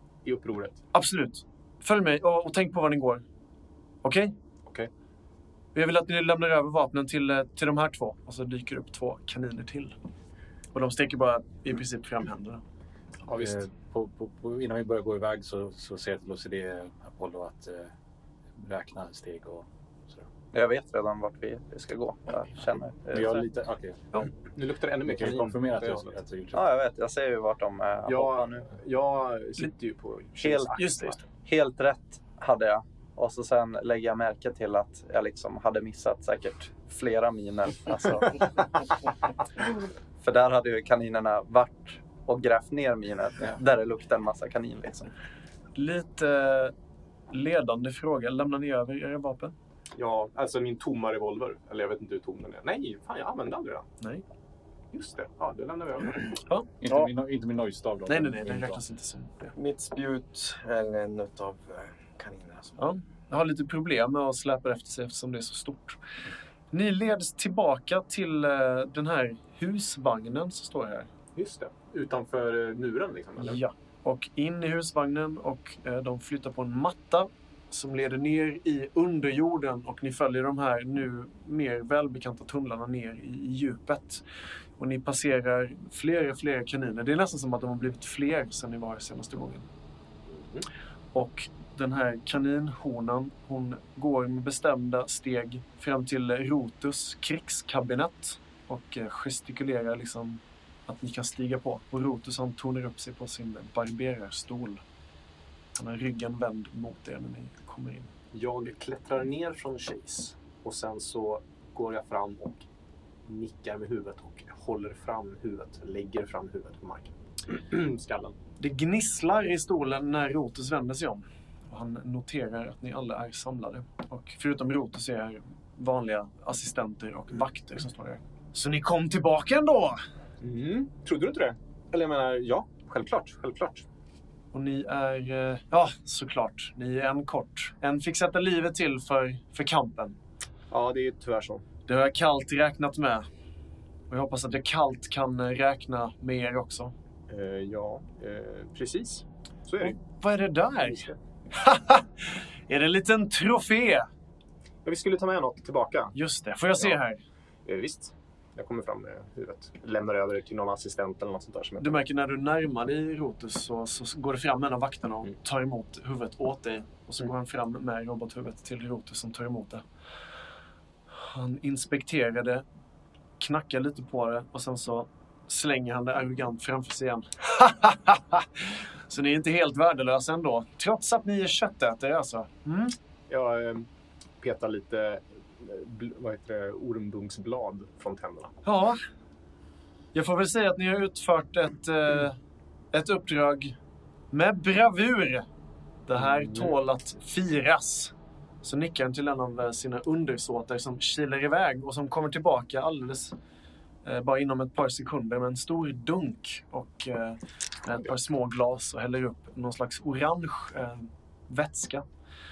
i upproret. Absolut. Följ mig och, och tänk på var ni går. Okej? Okej. Jag vill att ni lämnar över vapnen till, eh, till de här två. Och så dyker upp två kaniner till. Och de steker bara i princip fram händerna. Ja, visst. Eh, På, på, på, innan vi börjar gå iväg så, så säger jag till OCD Apollo att eh, räkna steg och sådär. Jag vet redan vart vi ska gå. Jag känner. Eh, Men jag litar... Okej. Nu luktar det ännu mer Kan vi kanin. konfirmera att Det är jag, jag. att jag gjorde Ah, rätt? Ja, jag vet. Jag ser ju vart de eh, hoppar nu. Jag sitter ju på Helt, Just det, just det. helt rätt hade jag. Och så sen lägger jag märke till att jag liksom hade missat säkert flera miner. Alltså. För där hade ju kaninerna varit och grävt ner miner Ja. där det luktade en massa kanin. Liksom. Lite eh, ledande fråga. Lämnar ni över era vapen? Ja, alltså min tomma revolver. Eller jag vet inte hur tom den är. Nej, fan jag använde aldrig den. Nej. Just det. Ja, det lämnar vi över. Inte, Ja. min, inte min nojstav då. Nej, nej, nej. Den Den är räknas inte som det. Mitt spjut eller en eh, av kaninerna. som- Ja. Jag har lite problem med att släpa efter sig eftersom det är så stort. Ni leds tillbaka till eh, den här husvagnen som står här. Just det. Utanför eh, muren liksom, eller? Ja, och in i husvagnen och eh, de flyttar på en matta som leder ner i underjorden och ni följer de här nu mer välbekanta tunnlarna ner i i djupet. Och ni passerar flera, flera kaniner. Det är nästan som att de har blivit fler sedan ni var här senaste gången. Mhm. Och den här kaninhonan, hon går med bestämda steg fram till Rotus krigskabinett och eh, gestikulerar liksom att ni kan stiga på. Och Rotus han tonar upp sig på sin barberarstol. Han har ryggen vänd mot er när ni kommer in. Jag klättrar ner från Chase och sen så går jag fram och nickar med huvudet och håller fram huvudet, lägger fram huvudet på marken. Skallen. Det gnisslar i stolen när Rotus vänder sig om. Och han noterar att ni alla är samlade. Och förutom Rotus är vanliga assistenter och vakter som står där. Så ni kom tillbaka ändå! Mm. Trodde du inte det? Eller jag menar, ja, självklart, självklart. Och ni är, eh, ja såklart, ni är en kort. En fick sätta livet till för, för kampen. Ja, det är ju tyvärr så. Det har jag kallt räknat med. Och jag hoppas att jag kallt kan eh, räkna med er också. Eh, ja, eh, precis. Så är det. ju. Vad är det där? Just det. är det en liten trofé? Men vi skulle ta med något tillbaka. Just det, får jag se Ja. här? Eh, visst. Jag kommer fram med huvudet. Lämnar över det till någon assistent eller något sånt där. Som jag... Du märker när du närmar dig Rotus så, så går det fram en av vakterna och tar emot huvudet åt dig. Och så går han fram med robothuvudet till Rotus som tar emot det. Han inspekterar det, knackar lite på det och sen så slänger han det arrogant framför sig igen. så ni är inte helt värdelösa ändå. Trots att ni är köttätare alltså. Mm. Jag eh, petar lite eh, bl- vad heter det? ormbunksblad från tänderna. Ja. Jag får väl säga att ni har utfört ett, eh, ett uppdrag med bravur. Det här Mm. tål att firas. Så nickar han till en av eh, sina undersåtar som kilar iväg och som kommer tillbaka alldeles eh, bara inom ett par sekunder med en stor dunk och eh, med ett par små glas och häller upp någon slags orange eh, vätska.